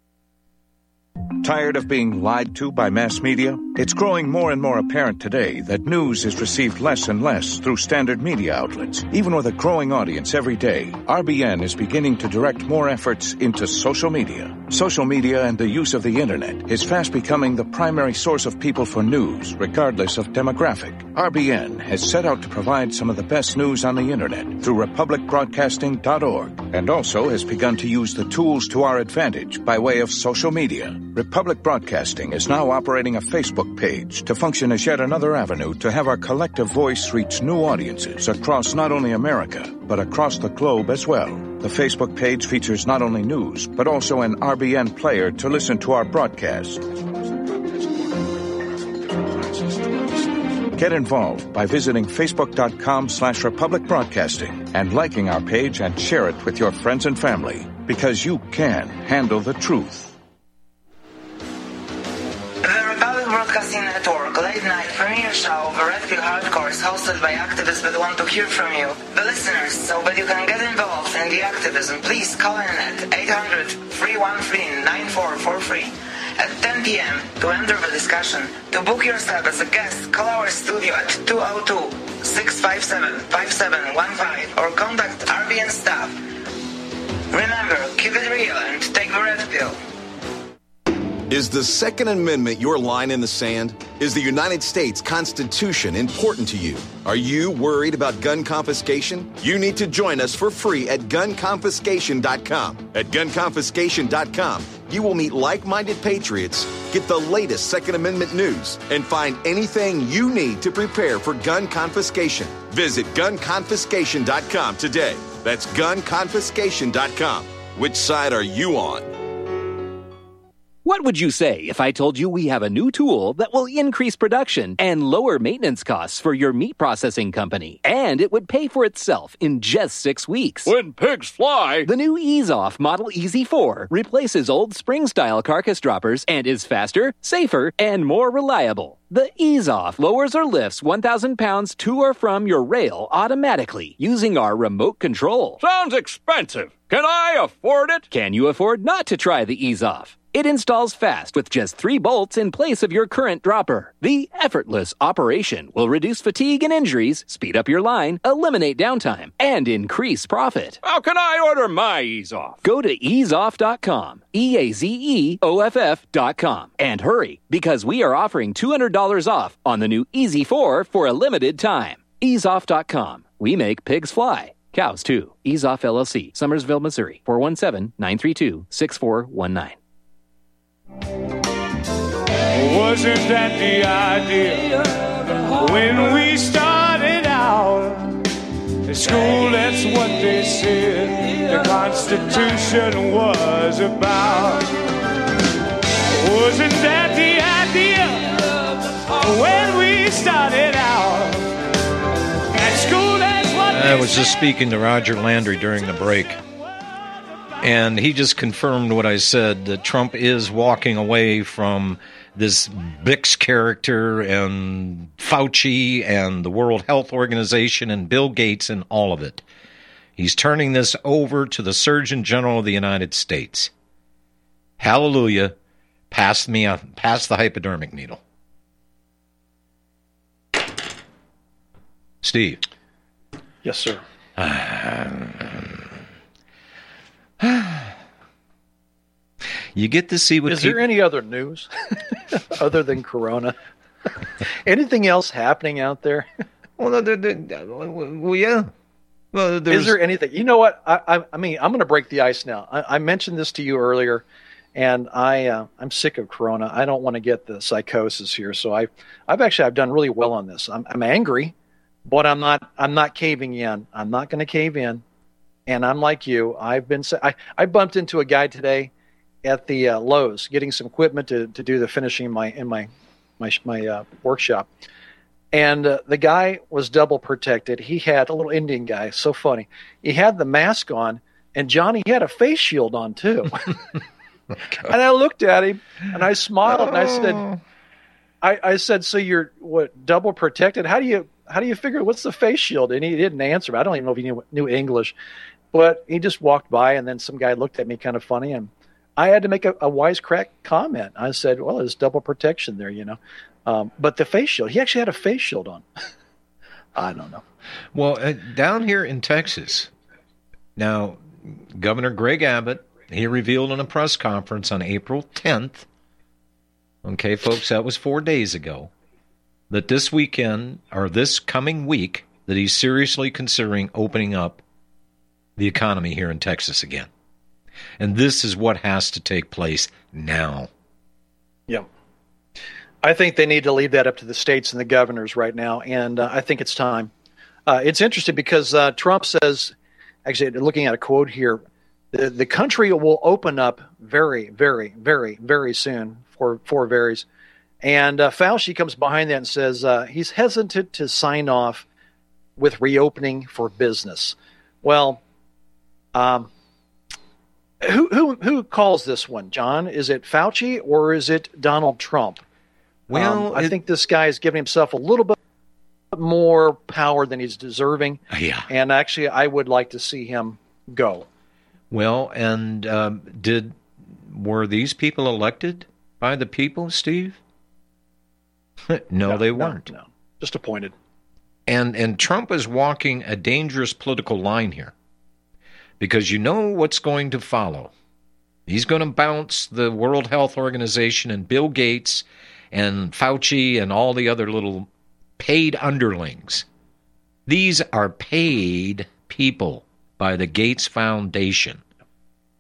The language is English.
Tired of being lied to by mass media? It's growing more and more apparent today that news is received less and less through standard media outlets. Even with a growing audience every day, RBN is beginning to direct more efforts into social media. Social media and the use of the internet is fast becoming the primary source of people for news, regardless of demographic. RBN has set out to provide some of the best news on the internet through republicbroadcasting.org and also has begun to use the tools to our advantage by way of social media. Broadcasting is now operating a Facebook page to function as yet another avenue to have our collective voice reach new audiences across not only America, but across the globe as well. The Facebook page features not only news, but also an RBN player to listen to our broadcast. Get involved by visiting facebook.com slash republic broadcasting and liking our page and share it with your friends and family because you can handle the truth. Network late night premiere show of Red Pill Hardcore is hosted by activists that want to hear from you, the listeners. So that you can get involved in the activism, please call in at 800 313 9443 at 10 p.m. to enter the discussion. To book yourself as a guest, call our studio at 202-657-5715 or contact RBN staff. Remember, keep it real and take the red pill. Is the Second Amendment your line in the sand? Is the United States Constitution important to you? Are you worried about gun confiscation? You need to join us for free at gunconfiscation.com. At gunconfiscation.com, you will meet like minded patriots, get the latest Second Amendment news, and find anything you need to prepare for gun confiscation. Visit gunconfiscation.com today. That's gunconfiscation.com. Which side are you on? What would you say if I told you we have a new tool that will increase production and lower maintenance costs for your meat processing company? And it would pay for itself in just six weeks. When pigs fly! The new Ease Off Model Easy 4 replaces old spring style carcass droppers and is faster, safer, and more reliable. The Ease Off lowers or lifts 1,000 pounds to or from your rail automatically using our remote control. Sounds expensive. Can I afford it? Can you afford not to try the Ease Off? It installs fast with just three bolts in place of your current dropper. The effortless operation will reduce fatigue and injuries, speed up your line, eliminate downtime, and increase profit. How can I order my ease off? Go to eazeoff.com, E A Z E O F F.com, and hurry because we are offering $200 off on the new Easy 4 for a limited time. Eazeoff.com. We make pigs fly. Cows too. Ease Off LLC, Summersville, Missouri. 417 932 6419. Wasn't that the idea when we started out? At school, that's what they said the Constitution was about. Wasn't that the idea when we started out? At school, that's what I was just speaking to Roger Landry during the break, and he just confirmed what I said that Trump is walking away from this Birx character and Fauci and the World Health Organization and Bill Gates and all of it. He's turning this over to the Surgeon General of the United States. Hallelujah. Pass me a, pass the hypodermic needle. Steve. Yes, sir. Uh, You get to see what Is peop- there any other news other than Corona? Anything else happening out there? Well, no, there- there- well, yeah. Well, there's, Is there anything? You know what? I, I, I mean, I'm going to break the ice now. I, I mentioned this to you earlier, and I, uh, I'm sick of Corona. I don't want to get the psychosis here. So I, I've actually, I've done really well on this. I'm, I'm angry, but I'm not, I'm not caving in. I'm not going to cave in. And I'm like you. I've been, I, I bumped into a guy today at the uh, Lowe's getting some equipment to, to do the finishing in my, in my, my, my uh, workshop and uh, the guy was double protected. He had a little Indian guy, so funny. He had the mask on, and Johnny had a face shield on too. and I looked at him, and I smiled, and I said, I, "I said, so you're what double protected? How do you how do you figure what's the face shield?" And he didn't answer. I don't even know if he knew, knew English, but he just walked by, and then some guy looked at me kind of funny, and I had to make a, a wisecrack comment. I said, "Well, there's double protection there, you know." Um, but the face shield, he actually had a face shield on. I don't know. Well, uh, down here in Texas, now Governor Greg Abbott he revealed in a press conference on April 10th. Okay, folks, that was four days ago. That this weekend or this coming week, that he's seriously considering opening up the economy here in Texas again. And this is what has to take place now. Yeah. I think they need to leave that up to the states and the governors right now. And uh, I think it's time. Uh, it's interesting because uh, Trump says, actually, looking at a quote here, the, the country will open up very, very, very, very soon for, for varies. And uh, Fauci comes behind that and says uh, he's hesitant to sign off with reopening for business. Well, um, who who who calls this one, John? Is it Fauci or is it Donald Trump? Well, um, I it, think this guy is giving himself a little bit more power than he's deserving. Yeah, and actually, I would like to see him go. Well, and um, did were these people elected by the people, Steve? no, no, they weren't. No, no, just appointed. And and Trump is walking a dangerous political line here because you know what's going to follow. He's going to bounce the World Health Organization and Bill Gates and Fauci and all the other little paid underlings. These are paid people by the Gates Foundation.